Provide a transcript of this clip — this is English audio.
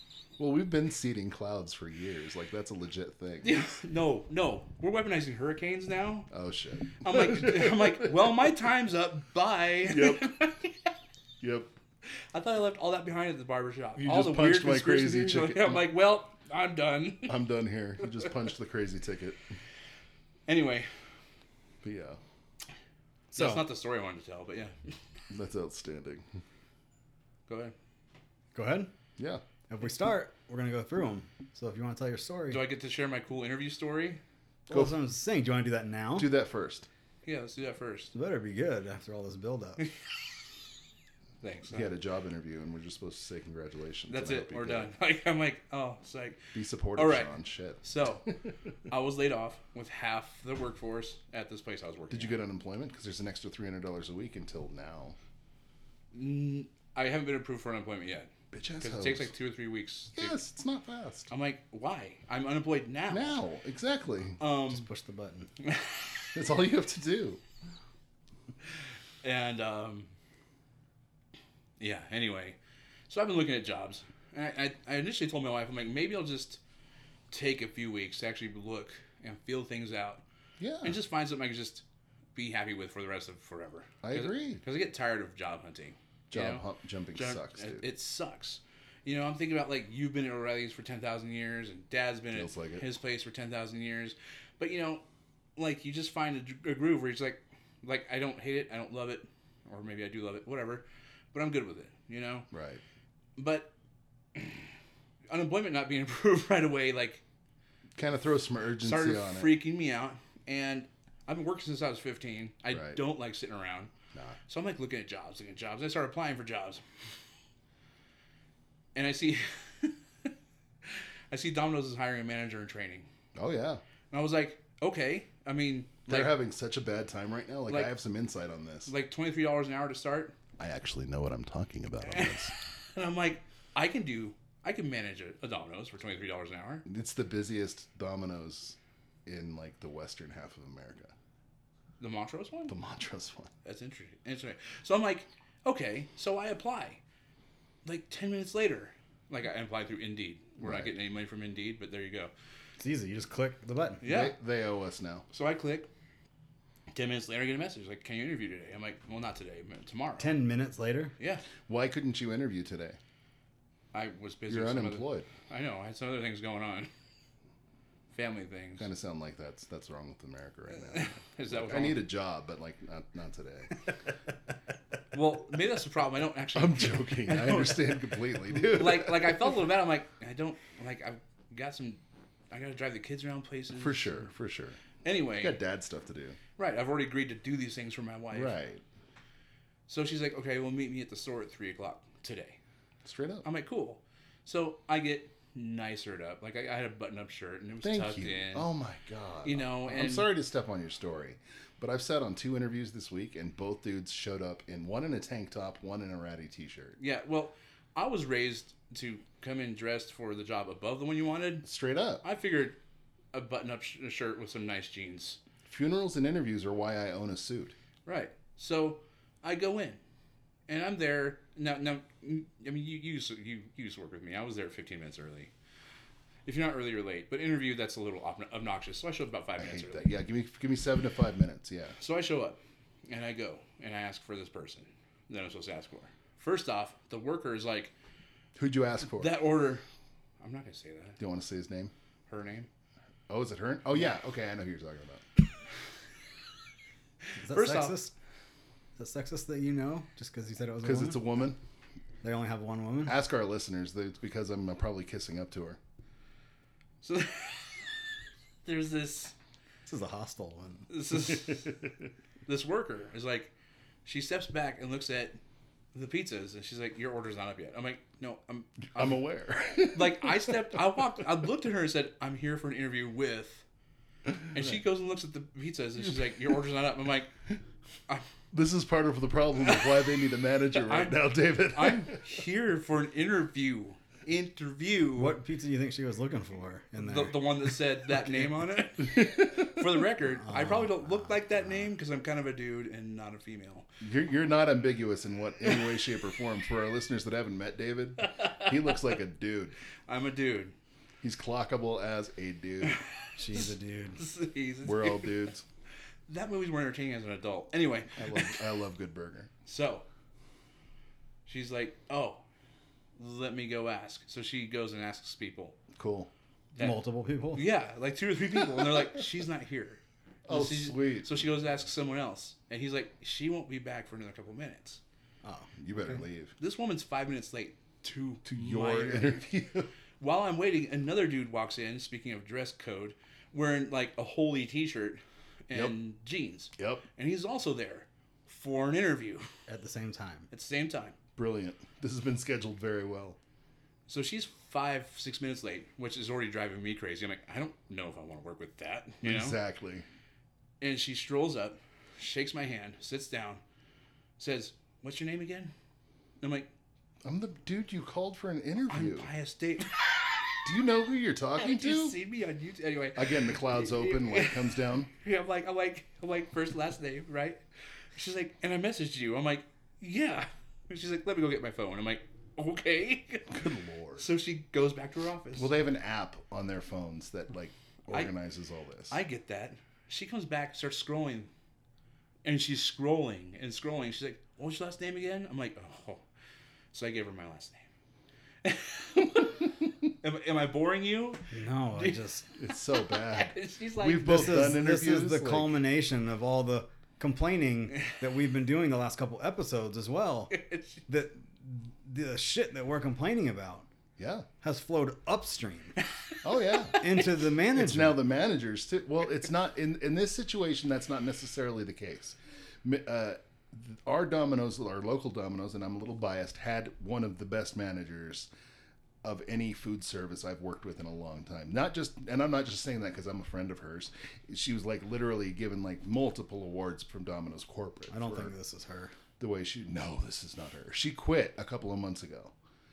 Well, we've been seeding clouds for years. Like that's a legit thing. Yeah, no, no, we're weaponizing hurricanes now. Oh shit. I'm like, I'm like, well, my time's up. Bye. Yep. Yep. I thought I left all that behind at the barbershop. You all just the weird punched my conspiracy crazy theories. chicken. I'm like, well, I'm done. I'm done here. You just punched the crazy ticket. Anyway, But yeah, So So- that's not the story I wanted to tell, but yeah. that's outstanding. Go ahead. Go ahead. Yeah. If we start, we're gonna go through them. So if you want to tell your story, Do I get to share my cool interview story? well, that's what I'm saying. Do you want to do that now? Do that first. Yeah, let's do that first. It better be good after all this buildup. Thanks. He had a job interview, and we're just supposed to say congratulations. that's and I it. hope you We're did. done. Like I'm like, oh, it's like Be supportive, All right. Sean. Shit. so. I was laid off with half the workforce at this place I was working. Did you get unemployment? Because there's an extra three hundred dollars a week until now. you? I haven't been approved for unemployment yet Bitch ass because hoes. it takes like two or three weeks. to- yes, it's not fast. I'm like, why? I'm unemployed now. Now, exactly. Um, Just push the button. That's all you have to do. and um, yeah. Anyway, so I've been looking at jobs. And I, I, I initially told my wife, I'm like, maybe I'll just take a few weeks to actually look and feel things out Yeah, and just find something I can just be happy with for the rest of forever. I agree. Because I get tired of job hunting. you Job know? hump jumping Job- sucks, it- dude. It sucks. You know, I'm thinking about like you've been at O'Reilly's for ten thousand years, and Dad's been Feels at like it. his place for ten thousand years, but you know, like you just find a, dr- a groove where you're just like, like I don't hate it, I don't love it, or maybe I do love it, whatever, but I'm good with it. You know, right. but unemployment not being approved right away, like Kind of throw some urgency started on it. freaking me out. And I've been working since I was 15. I Right. don't like sitting around. Nah. So I'm like looking at jobs, looking at jobs. I start applying for jobs. And I see I see Domino's is hiring a manager in training. Oh yeah, And I was like, okay. I mean, they're like, having such a bad time right now. Like, like- I have some insight on this. like $23 an hour to start. I actually know what I'm talking about on this. And I'm like, I can do, I can manage a, a Domino's for $23 an hour. it's the busiest Domino's in like the western half of America. The Montrose one? The Montrose one. That's interesting. Interesting. So I'm like, okay, so I apply. Like ten minutes later, like I applied through Indeed. We're Right. not getting any money from Indeed, but there you go. It's easy. You just click the button. Yeah. They, they owe us now. So I click. Ten minutes later, I get a message like, "Can you interview today?" I'm like, "Well, not today, but tomorrow." Ten minutes later, Yeah, Why couldn't you interview today? I was busy. You're with some other- unemployed. I know. I had some other things going on. Family things. Kind of sound like that's that's wrong with America right now. Is that what I need a job, but like not not today. Well, maybe that's the problem. I don't actually. I'm joking. I understand completely, dude. like like I felt a little bad. I'm like I don't like I've got some. I gotta drive the kids around places. for sure, for sure. Anyway, You got dad stuff to do. right. I've already agreed to do these things for my wife. Right. So she's like, okay, well, meet me at the store at three o'clock today. Straight up. I'm like, cool. So I get nicered up. Like I, I had a button-up shirt and it was Thank tucked you. in. Oh my god. You know, I'm and- sorry to step on your story, but I've sat on two interviews this week, and both dudes showed up in one in a tank top, one in a ratty t-shirt. Yeah. Well, I was raised to come in dressed for the job above the one you wanted. Straight up. I figured a button-up sh- shirt with some nice jeans. Funerals and interviews are why I own a suit. Right. So I go in, and I'm there. Now, now, m- I mean, you you used to- you you used to work with me. I was there 15 minutes early. If you're not early, you're late. But interview, that's a little obno- obnoxious. So I showed up about five I minutes hate early. that. Yeah, give me give me seven to five minutes. Yeah. So I show up, and I go and I ask for this person that I'm supposed to ask for. First off, the worker is like Who'd you ask for? that order. I'm not gonna say that. Do you want to say his name? Her name. Oh, is it her? Oh yeah. Okay, I know who you're talking about. is that First off- sexist? is that sexist that you know? Just because you said it was a Because woman? it's a Mm-hmm. woman. they only have one woman. Ask our listeners. It's because I'm uh, probably kissing up to her. So there's this This is a hostile one. this is this worker is like she steps back and looks at the pizzas and she's like your order's not up yet i'm like no i'm, I'm I'm aware. like i stepped i walked i looked at her and said i'm here for an interview with and she goes and looks at the pizzas and she's like your order's not up i'm like i'm, this is part of the problem of why they need a manager right I'm- now, David. I'm here for an interview interview What pizza do you think she was looking for in there? the, the one that said that name on it for the record i probably don't look Ah. like that name because i'm kind of a dude and not a female You're, you're not ambiguous in what any way, shape, or form. For our listeners that haven't met David, he looks like a dude. i'm a dude He's clockable as a dude. She's a dude. He's- We're all dudes. that movie's more entertaining as an adult. Anyway, I love I love Good Burger. so she's like, "Oh, let me go ask." So she goes and asks people. Cool. that- Multiple people. Yeah, like two or three people, and they're like, "She's not here." Oh, So she- sweet. So she goes and asks someone else, and he's like, "She won't be back for another couple minutes." Oh, You better leave This woman's five minutes late to to my your interview. interview. While I'm waiting, another dude walks in. Speaking of dress code, wearing like a holy T-shirt and jeans, yep. and he's also there for an interview at the same time. at the same time. Brilliant. This has been scheduled very well. So she's five, six minutes late, which is already driving me crazy. I'm like, I don't know if I want to work with that, you know. Exactly. And she strolls up, shakes my hand, sits down, says, "What's your name again?" I'm like, I'm the dude you called for an interview. "I'm Pius State. Do you know who you're talking Did you to? see me on YouTube?" Anyway, Again, the clouds open, light comes down. yeah, I'm like, I'm like, I'm like, first last name, right? She's like, and I messaged you. I'm like, yeah. And she's like, let me go get my phone. I'm like, okay. Good lord. so she goes back to her office. Well, they have an app on their phones that like organizes all this. I get that. She comes back, starts scrolling, and she's scrolling and scrolling. She's like, "What's your last name again?" I'm like, "Oh." So I gave her my last name. am, am I boring you? No, I just it's so bad. And she's like, We've both this is done this interviews. is the like, culmination of all the complaining that we've been doing the last couple episodes as well. That the shit that we're complaining about Yeah. has flowed upstream Oh yeah. into the It's now management. the managers too. Well, it's not in in this situation. That's not necessarily the case. Mi- Uh, our Domino's, our local Domino's, and I'm a little biased, had one of the best managers of any food service I've worked with in a long time. Not just, and I'm not just saying that because I'm a friend of hers. She was like literally given like multiple awards from Domino's corporate. I don't for think this is her. the way she no this is not her she quit a couple of months ago